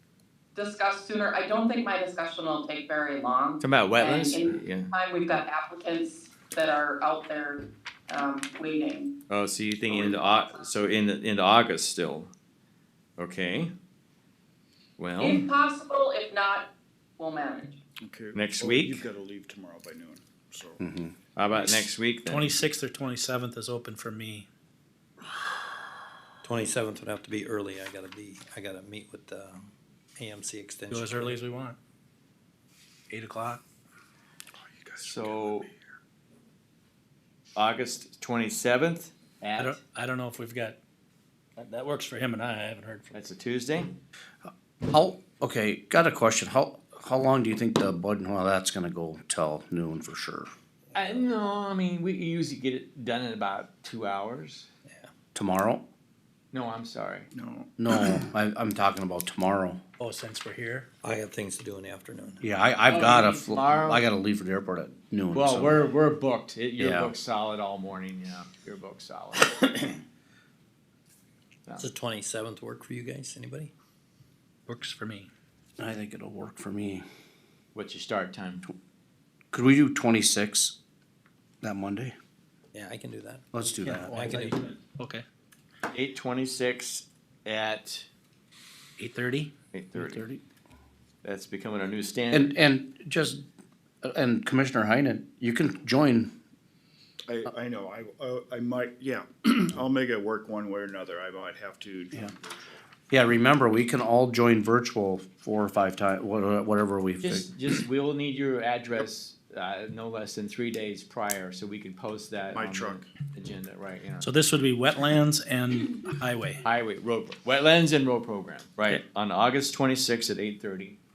discussed sooner? I don't think my discussion will take very long. talking about wetlands, And- yeah, Time, we've got applicants that are out there, um, waiting. oh, so you think into Au- so in, into August still? Okay. Well. If possible, if not, we'll manage. Okay. Next Oh, week? Hmm. You've gotta leave tomorrow by noon, so. How about next week then? Twenty-sixth or twenty-seventh is open for me. Twenty-seventh would have to be early, I gotta be, I gotta meet with uh, the AMC extension. Go as early as we want. Eight o'clock. So. August twenty-seventh, I don't, I don't know if we've got, that, that works for him and I, I haven't heard from. that's a Tuesday, How, okay, got a question. How, how long do you think the bud, well, that's gonna go till noon for sure, I, no, I mean, we usually get it done in about two hours. tomorrow? No, I'm sorry, No, No, I, I'm talking about tomorrow. Oh, since we're here, I got things to do in the afternoon. Yeah, I, I've Oh, got you a, mean fl- tomorrow? I gotta leave for the airport at noon. well, so- we're, we're booked, It- you're Yeah. booked solid all morning, yeah, you're booked solid. Does the twenty-seventh work for you guys, anybody? works for me. I think it'll work for me. What's your start time? Could we do twenty-six that Monday? Yeah, I can do that. Let's do Yeah, that. well, Uh, I can can do it. Okay. Eight twenty-six at Eight thirty? eight thirty, 30. that's becoming our new standard. And, and just, and Commissioner Heinen, you can join, I, I know, I- uh, I, I might, yeah, I'll make it work one way or another, I might have to. yeah, remember, we can all join virtual four or five times, whatever we've. Just, just, we will need your address, uh, no less than three days prior, so we can post that. My on the truck. Agenda, right, yeah. So this would be wetlands and highway. Highway, road, wetlands and road program, right, on August twenty-sixth at eight thirty.